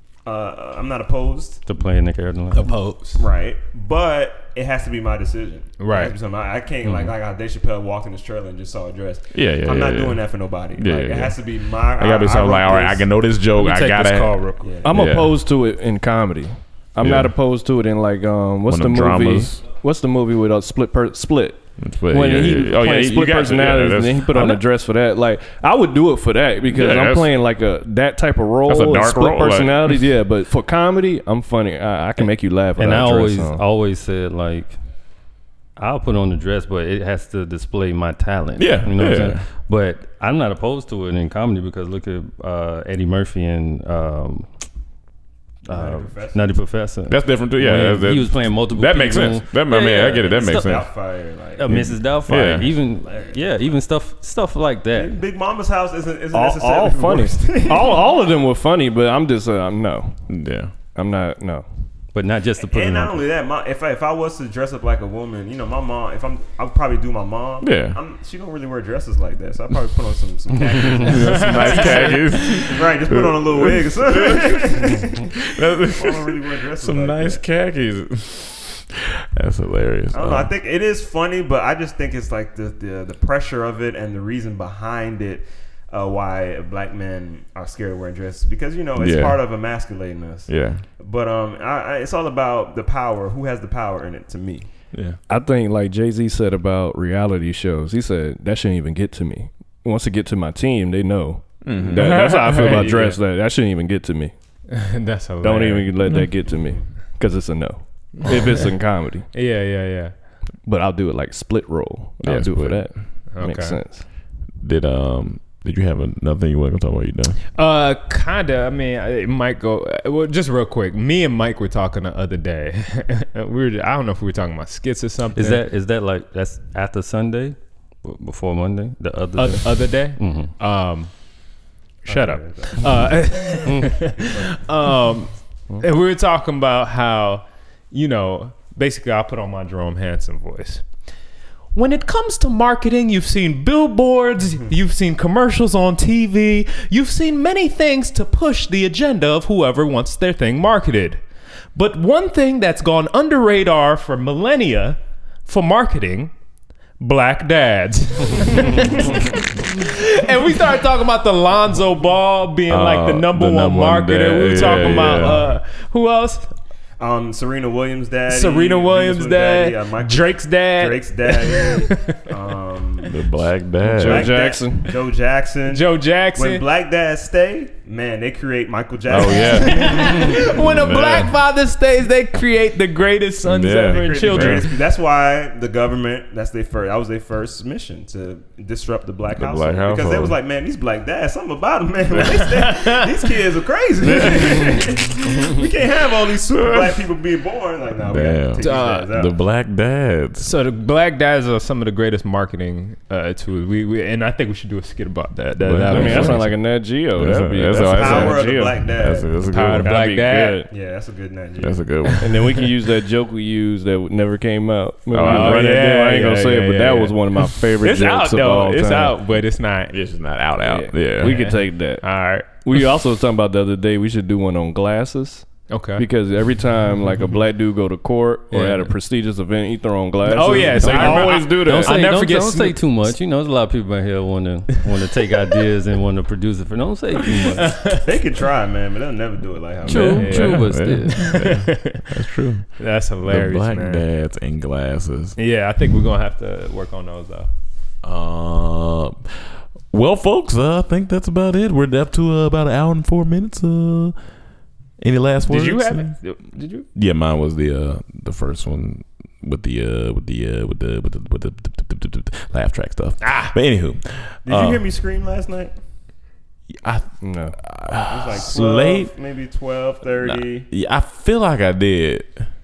Uh, I'm not opposed To playing the character. Like, Right. But it has to be my decision. It Right. has to be something- I, I can't like like how Dave Chappelle walked in his trailer and just saw a dress. Yeah, yeah, I'm not yeah, doing yeah. that for nobody. Yeah, like, yeah, it yeah. has to be my. I gotta be something wrote like, all right, I this. can know this joke. I Take gotta this call real quick. I'm Yeah. opposed to it in comedy. I'm Yeah. not opposed to it in like um what's One the of movie? them dramas. What's the movie with a split per- split? But when yeah, Oh, he yeah. playing you split got- yeah, personalities and that's- then he put I'm on not- a dress for that. Like I would do it for that because Yeah, I'm that's- playing like a that type of role. That's a and dark split role, like- personality. yeah, but for comedy, I'm funny. I, I can make you laugh. and I without a dress always on. always said like I'll put on the dress, but it has to display my talent. Yeah, you know what yeah. I'm saying. But I'm not opposed to it in comedy because look at uh, Eddie Murphy and um, uh, Um, Professor. Nutty Professor. That's different too. Yeah, When that's- he was playing multiple. That makes people. sense. That I mean, I get it. That makes sense. Doubtfire, like Uh, Mrs. Doubtfire, Yeah. even yeah, even stuff stuff like that. Big Mama's house isn't isn't all, necessarily all the funny. worst thing. all all of them were funny, but I'm just uh, I'm- no. Yeah. I'm not no. But not just to put And it not on. only that, my, if I if I was to dress up like a woman, you know, my mom. If I'm, I'll probably do my mom. Yeah. I'm, she don't really wear dresses like that, so I probably put on some some khakis. nice khakis. right, just put on a little wig. or something. That's- I don't really wear dresses. Some like nice that. khakis. That's hilarious. I don't know. I Um, think it is funny, but I just think it's like the the, the pressure of it and the reason behind it. Uh, why black men are scared of wearing dresses because you know it's Yeah. part of emasculating us. yeah. But um, I, I, it's all about the power. Who has the power in it? To me, Yeah. I think like Jay Z said about reality shows. He said that shouldn't even get to me. Once it get to my team, they know. Mm-hmm. That- that's how I feel about dress. That that shouldn't even get to me. That's hilarious. Don't even let that get to me because it's a no. if it's in comedy, Yeah, yeah, yeah. but I'll do it like split roll. I'll Yeah, do it for split. that. Makes Okay. sense. Did um did you have another thing you want to talk about? You done? Uh, kinda. I mean, I- it might go. uh, Well, just real quick. Me and Mike were talking the other day. we were. I don't know if we were talking about skits or something. Is that is that like that's after Sunday, b- before Monday, the other Uh, other, day? other day? Um, shut up. Uh, um, and we were talking about how, you know, basically I put on my Jerome Hanson voice. When it comes to marketing, you've seen billboards, you've seen commercials on TV, you've seen many things to push the agenda of whoever wants their thing marketed. But one thing that's gone under radar for millennia for marketing black dads. and we started talking about the Lonzo Ball being like the Uh, number the one number one marketer. we were dad, talking yeah, about yeah. uh, who else? um, Serena Williams' dad, Serena Williams' dad, Mike Drake's dad, uh, Drake's dad, um, The black dad. Black Dad- Jackson. Joe Jackson, Joe When Jackson. black dads stay, man, they create Michael Jackson. Oh yeah. when a Man. black father stays, they create the greatest sons Yeah. ever and Great- children. greatest- That's why the government. That's their first. That was their first mission to disrupt the black The household black because they household. was like, man, these black dads, something about them, man. When they stay, these kids are crazy. we can't have all these super black people being born. Like, no, we gotta Damn. take these dads out. The black dads. So the black dads are some of the greatest marketing uh, tools. We, we and I think we should do a skit about that. That, Well, that I I would mean, be that that's funny. sounds like a Nat Geo. That's That'd a- be- that's a- that's that's a a- Nat Power of the Geo. black dad. That's a, that's a good Power one. of the Black That'd be Dad. good. yeah, that's a good name. That's a good one. And then we can use that joke we used that never came out. Remember, we Oh, was running yeah, that deal? I ain't gonna yeah, say it, but yeah, that yeah. was one of my favorite it's jokes out of though. all It's time. out, but it's not. It's just not out out. Yeah. We could take that. All right. Oh, We also was talking about the other day. We should do one on glasses. Okay. Because every time like a black dude go to court or at a prestigious event, he throw on glasses. Oh, yeah, so they I remember- always do that. Don't say, I never don't, forget don't say Snoop- too much. You know, there's a lot of people out here want to want to take ideas and want to produce it. For don't say too much. They can try, man, but they'll never do it like how. True, Yeah. true, but still. That's true. That's The hilarious, black man. dads and glasses. Yeah, I think we're gonna have to work on those though. Uh, well, folks, uh, I think that's about it. We're up to uh, about an hour and four minutes. Uh, any last words? Did you have it? Did you? Yeah, mine was the uh, the first one with the uh, with the uh, with the with the, with the, with the, with the laugh track stuff. Ah, but anywho, uh, Did you hear me scream last night? I No. It was like 12, Slate. maybe twelve thirty. yeah, I feel like I did.